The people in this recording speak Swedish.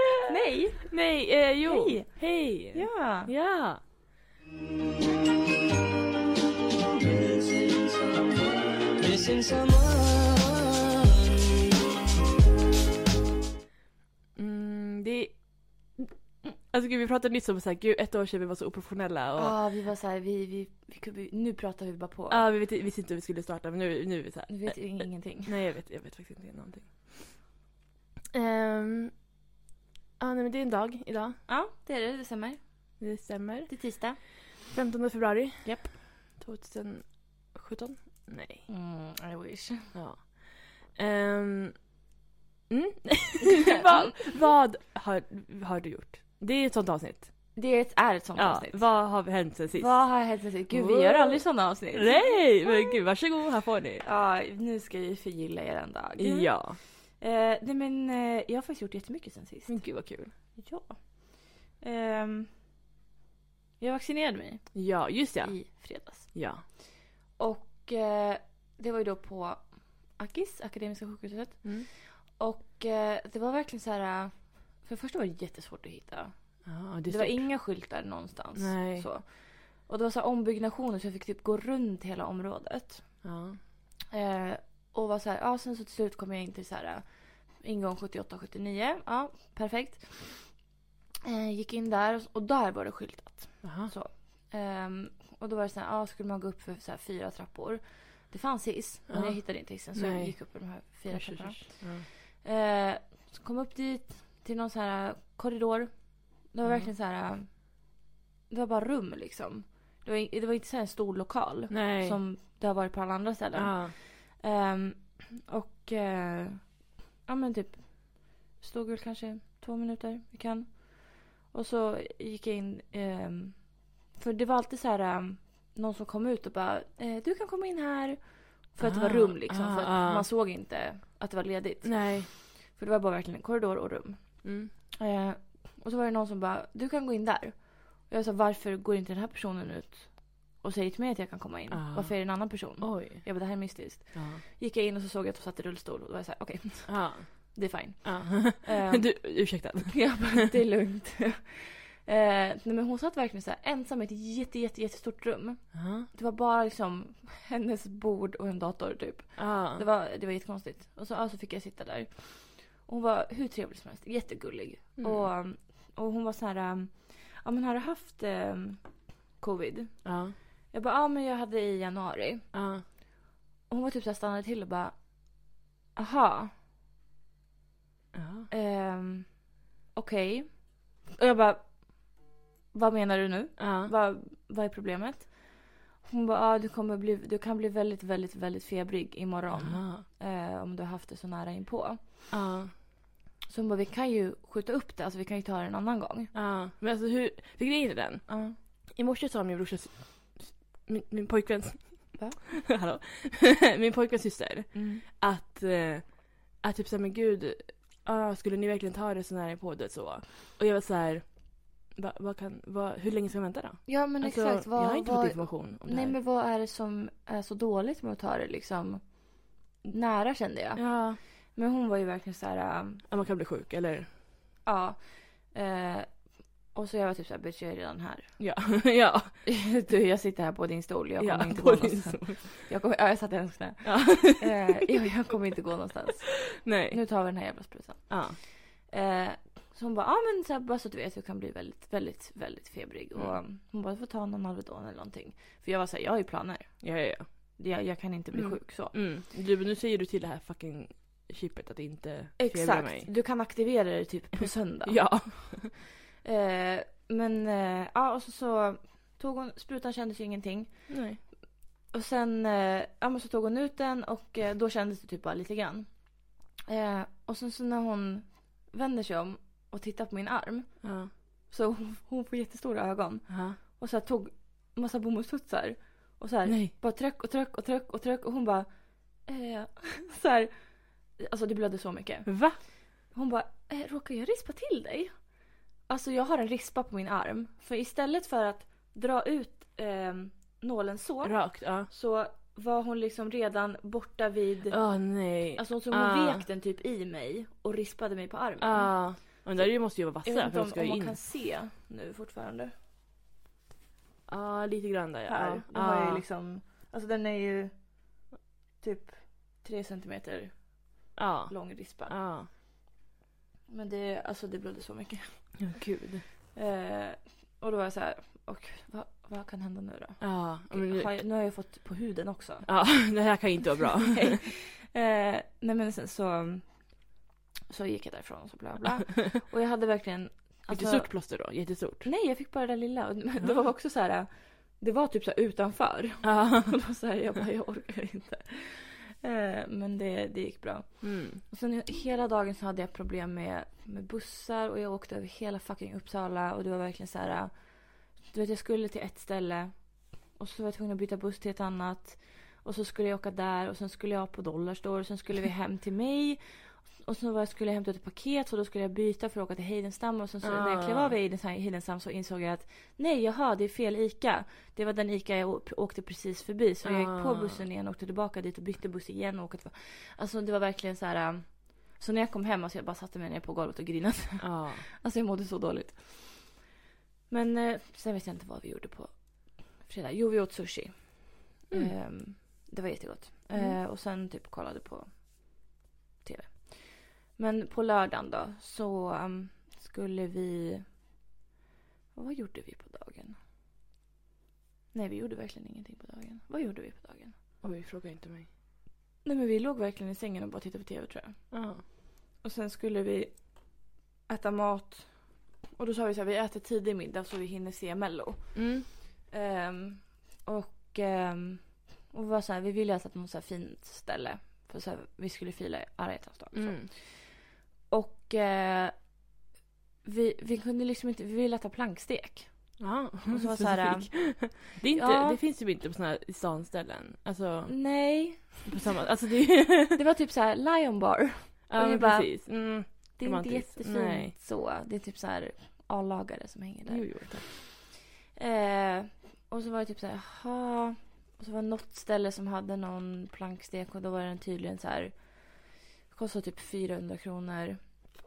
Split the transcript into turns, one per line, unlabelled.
Nej!
Nej.
Nej, eh, jo.
Hej.
Hej.
Ja.
Ja. Mm,
Missing someone.
Mm, det är... Alltså gud, vi pratade nyss om så här, gud ett år sedan vi var så oprofessionella och
Ja, vi var så här, vi, vi, vi, kunde- vi, nu pratar vi bara på.
ja, vi vet, visste inte hur vi skulle starta men nu, nu är vi så här.
Nu vet vi ingenting.
Nej jag vet, jag vet faktiskt inte någonting. Um, ja nej men det är en dag idag.
Ja, det är det. Det stämmer.
Det stämmer.
Det är tisdag.
15 februari.
Japp.
2017? Nej.
Mm, I wish.
Ja. Ehm, mm. vad, vad har, har du gjort? Det är ett sånt avsnitt.
Det är ett, är ett sånt
Ja,
avsnitt.
vad har hänt sen sist?
Vad har hänt sen sist? Gud, vi
Wow.
gör aldrig såna avsnitt.
Nej men gud varsågod, här får ni.
Ja, nu ska vi förgylla er en dag.
Ja.
Eh, nej men eh, jag har faktiskt gjort jättemycket sen sist.
Men gud vad kul.
Ja. Ehm, jag vaccinerade mig
Ja just ja.
i fredags.
Ja.
Och eh, det var ju då på Akis, Akademiska sjukhuset.
Mm.
Och eh, det var verkligen så här. eh, För det första var det jättesvårt att hitta.
ja
Det,
det,
var
stort.
inga skyltar någonstans.
Nej.
Så. Och det var så här ombyggnationer så jag fick typ gå runt hela området.
Ja.
Eh, och var så här, ja sen så till slut kom jag in till så här eh, ingång 78-79. Ja, perfekt. Eh, gick in där och, och där var det skyltat.
Jaha.
Ehm, och då var det så här, ja skulle man gå upp för så här fyra trappor. Det fanns hiss, men
Ja.
jag hittade inte hissen så jag
Nej.
gick upp för de här fyra
Usch, usch,
trapporna.
usch. Ja.
Eh, så kom upp dit till någon så här eh, korridor. Det var
Mm.
verkligen så här, eh, det var bara rum liksom. Det var, det var inte så här en stor lokal
Nej.
som det har varit på alla andra ställen.
ja.
Ehm, och eh, ja men typ stod väl kanske två minuter, vi kan. Och så gick jag in. ehm, för det var alltid så här ehm, någon som kom ut och bara eh, du kan komma in här. För att det var
Ah,
rum liksom.
ah,
för att
ah.
man såg inte att det var ledigt.
Nej.
För det var bara verkligen en korridor och rum.
Mm.
Eh, och så var det någon som bara du kan gå in där. Och jag sa varför går inte den här personen ut och säger till mig att jag kan komma in?
Ah.
Varför är det en annan person?
Oj.
Jag bara det här är mystiskt
Ja.
gick jag in och så såg jag att de satt i rullstol och då var jag såhär okej,
Ja.
det är fine.
ja.
Eh,
Du, ursäkta.
jag bara, det är lugnt. Eh, nej men hon satt verkligen såhär ensam i ett jätte, jätte, jättestort rum.
Ja.
Det var bara liksom hennes bord och en dator typ.
Ja.
Det var, det var jättekonstigt. Och så, ja, så fick jag sitta där. Och Hon var hur trevlig som helst, jättegullig.
Mm.
Och, och hon var så här, eh, ja men har du haft eh, covid?
Ja.
Jag bara, ja men jag hade i januari.
Ja.
Och hon var typ såhär stannade till och bara, aha.
Ja.
Ehm, Okej. Och jag bara, vad menar du nu?
Ja.
Vad, vad är problemet? Hon bara, ah, du, kommer bli, du kan bli väldigt, väldigt, väldigt febrig imorgon.
Aha.
Eh, om du har haft det så nära inpå.
Ja.
Så hon bara, vi kan ju skjuta upp det. Alltså vi kan ju ta det en annan gång.
Ja. Men alltså hur, för grejen är den.
Ja.
I morse sa min brorsas, min, min pojkväns,
Va?
Hallå? min pojkväns syster
Mm.
att, eh, att typ såhär men gud, ah, skulle ni verkligen ta det så nära på det så? Och jag var såhär, va, vad kan, va, hur länge ska jag vänta då?
Ja men
Alltså,
exakt. Vad,
jag har inte fått
vad,
information om det
nej
här.
men vad är det som är så dåligt med att ta det liksom nära kände jag.
Ja.
Men hon var ju verkligen så här. eh,
ja, man kan bli sjuk eller?
ja. Eh, och så jag var typ såhär, bitch jag är redan här.
Ja. ja.
Du, jag sitter här på din stol. Jag kommer
ja,
inte
på
gå
din
någonstans.
sol.
Jag, kommer, ja, jag satt i hennes knä.
Ja.
Eh, jag, jag kommer inte gå någonstans.
Nej.
Nu tar vi den här jävla sprutan.
Ja.
Eh, så hon bara, ja men så här, bara så att du vet, jag kan bli väldigt, väldigt, väldigt febrig. Och
Mm.
um, hon bara, du får ta någon Alvedon eller någonting. För jag var såhär, jag har ju planer.
Ja, ja, ja.
Jag, jag kan inte bli
Mm.
sjuk så.
Mm. Du, nu säger du till det här fucking chippet att inte febra
Exakt,
mig.
du kan aktivera det typ på söndag.
Ja.
Eh, men eh, ja, och så, så tog hon, sprutan kändes ju ingenting.
Nej.
Och sen eh, ja, men så tog hon ut den och eh, då kändes det typ bara lite grann. Eh, och sen så när hon vänder sig om och tittar på min arm
Ja.
så hon, hon får jättestora ögon
Aha.
och så här, tog massa bomullstutsar och så här
Nej.
bara tryck och tryck och tryck och tryck och hon bara eh, så här alltså det blödde så mycket.
Va?
Hon bara eh, råkar jag rispa till dig? Alltså jag har en rispa på min arm för istället för att dra ut eh, ehm, nålen så
Rakt, ja.
så var hon liksom redan borta vid...
Åh nej.
Alltså så hon
Ah.
vek den typ i mig och rispade mig på armen.
Ja. Men där måste ju vara
mm. Jag
vassa
vet
för
inte
de
om,
ska
om
ju
man
in. Ja,
kan se nu fortfarande.
lite grann där ja. Ah.
Här.
Ja.
Den har
Ja.
ju liksom... Alltså den är ju typ tre centimeter
Ja.
lång rispad.
Ja.
Men det, alltså det blödde så mycket.
Ja, gud.
Eh, och då var jag så här, och vad, vad kan hända nu då?
Ja. men
Har
det-
jag, nu har jag fått på huden också.
Ja, det här kan ju inte vara bra.
Nej. eh, nej men sen så, så gick jag därifrån och så bla bla. Och jag hade verkligen... alltså-
Jättestort plåster då, jättestort.
nej, jag fick bara det där lilla. Och Det var också så här, det var typ så här utanför.
Ja.
Och då så här, jag bara, jag orkar inte. Eh, men det, det gick bra.
Mm.
Och sen hela dagen så hade jag problem med, med bussar och jag åkte över hela fucking Uppsala och det var verkligen så här. Du vet jag skulle till ett ställe och så var jag tvungen att byta buss till ett annat. Och så skulle jag åka där och sen skulle jag på Dollarstore och sen skulle vi hem till mig. Och så var jag, skulle jag hämta ut ett paket och då skulle jag byta för att åka till Heidenstam och sen så, när jag klev av i Heidenstam- Heidenstam så insåg jag att nej jaha det är fel ICA. Det var den ICA jag å- åkte precis förbi så jag gick på
Ah.
bussen igen och åkte tillbaka dit och bytte buss igen och åkte tillbaka. Alltså det var verkligen så här. ähm, Så när jag kom hem, alltså jag bara satte mig ner på golvet och grinade.
Ja.
Alltså jag mådde så dåligt. Men eh, sen vet jag inte vad vi gjorde på fredag. Jo, vi åt sushi.
Mm.
Ehm, det var jättegott.
Mm.
Eh, och sen typ kollade på tv. Men på lördagen då så ehm, skulle vi... Vad gjorde vi på dagen? Nej, vi gjorde verkligen ingenting på dagen. Vad gjorde vi på dagen?
Oj, fråga inte mig.
Nej, men vi låg verkligen i sängen och bara tittade på tv tror jag.
Ja.
Och sen skulle vi äta mat. Och då sa vi så här, vi äter tidig middag så vi hinner se Mello.
Mm.
Ehm, och, ehm, och vi var så här, vi ville äta på något så här fint ställe. För så här, vi skulle fira alla hjärtans dag. så.
Mm.
Och eh, vi, vi kunde liksom inte, vi ville äta plankstek.
Ja.
Och så var så här,
specifik. det, är inte,
ja.
det finns ju inte på såna här stanställen. Alltså,
Nej,
på samma... Alltså det är...
det var typ så här Lion Bar.
ja,
Och
men
jag bara-
precis. Mm.
Det är inte
Romantiskt.
jättefint
Nej.
så. Det är typ så här A-lagare som hänger där.
Jo, jo, tack.
Eh, och så var det typ så här, jaha. Och så var det något ställe som hade någon plankstek och då var den tydligen så här. Kostade typ 400 kronor.